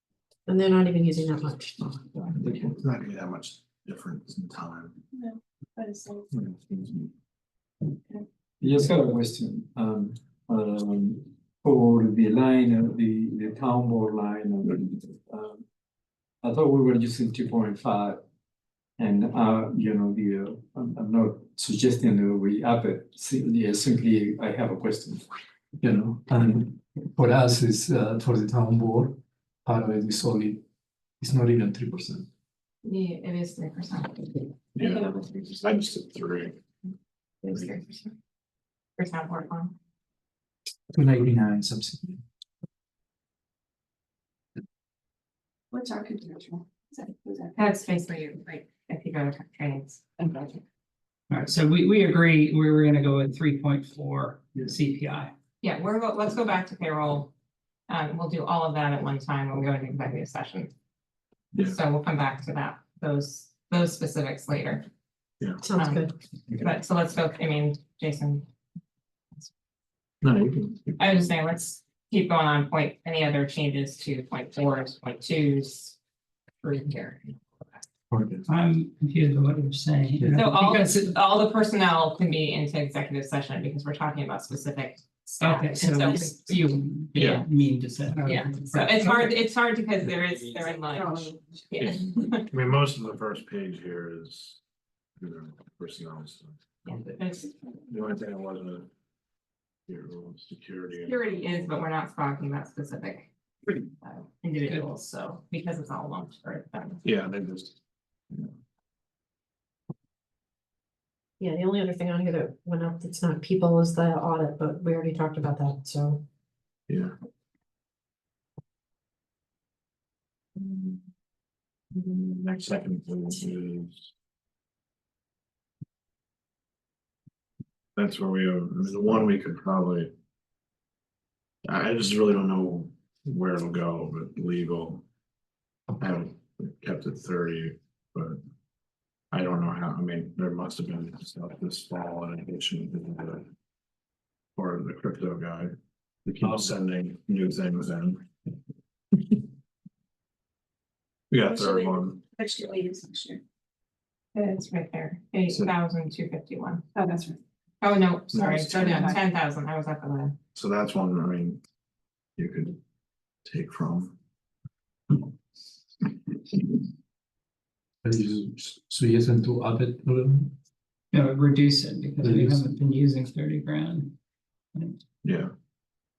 And they're not even using that much. it's not gonna be that much difference in time. But it's like, You just got a question, um, um, for the line of the, the town board line of, um. I thought we were using two point five. And, uh, you know, the, uh, I'm, I'm not suggesting that we up it, simply, simply I have a question. You know, and for us is, uh, for the town board, part of it is only, it's not even three percent. Yeah, it is three percent. Yeah, I just did three. It is three percent. Percent work on. Two ninety-nine something. what's our control? Is that, is that? That's basically like, if you go to trainings. All right, so we, we agree, we were gonna go with three point four Yeah. CPI. Yeah, we're, go- let's go back to payroll. Um, we'll do all of that at one time when we go into executive session. Yeah. So we'll come back to that, those, those specifics later, Sounds good. but so let's go, I mean, Jason, No, you can. you I was just saying, let's keep going on point, any other changes to point fours, point twos. Through here. can- I'm confused with what you're saying. So all, Because it- all the personnel can be into executive session because we're talking about specific staff. Okay, And so so- it's- you Yeah. mean to say. Yeah, so it's hard, it's hard because there is, they're Oh, in Oh, like, yeah, I mean, most of the first page here is, you know, personnel stuff. it's, The only thing that wasn't a your own security. and- security is, but we're not talking about specific uh, individuals, so because it's all lumped for them. Yeah, they just, Yeah, the only other thing on here that went up, that's not people is the audit, but we already talked about that, so. yeah. Mm-hmm. Next second page is. That's where we are, I mean, the one we could probably. I I just really don't know where it'll go, but legal. I haven't kept it thirty, but. I don't know how, I mean, there must have been stuff this fall in addition to the. Or the crypto guy, they Oh. keep sending new things in. We got a third one, Which do we use next year? It's right there, eight thousand two fifty-one. Oh, that's right. Oh, no, sorry, it's go down, 10,000. ten thousand, I was up eleven. so that's one, I mean. You could take from. And you s- suggest them to up it a little? No, reduce it because we Reduce. haven't been using thirty grand. Yeah,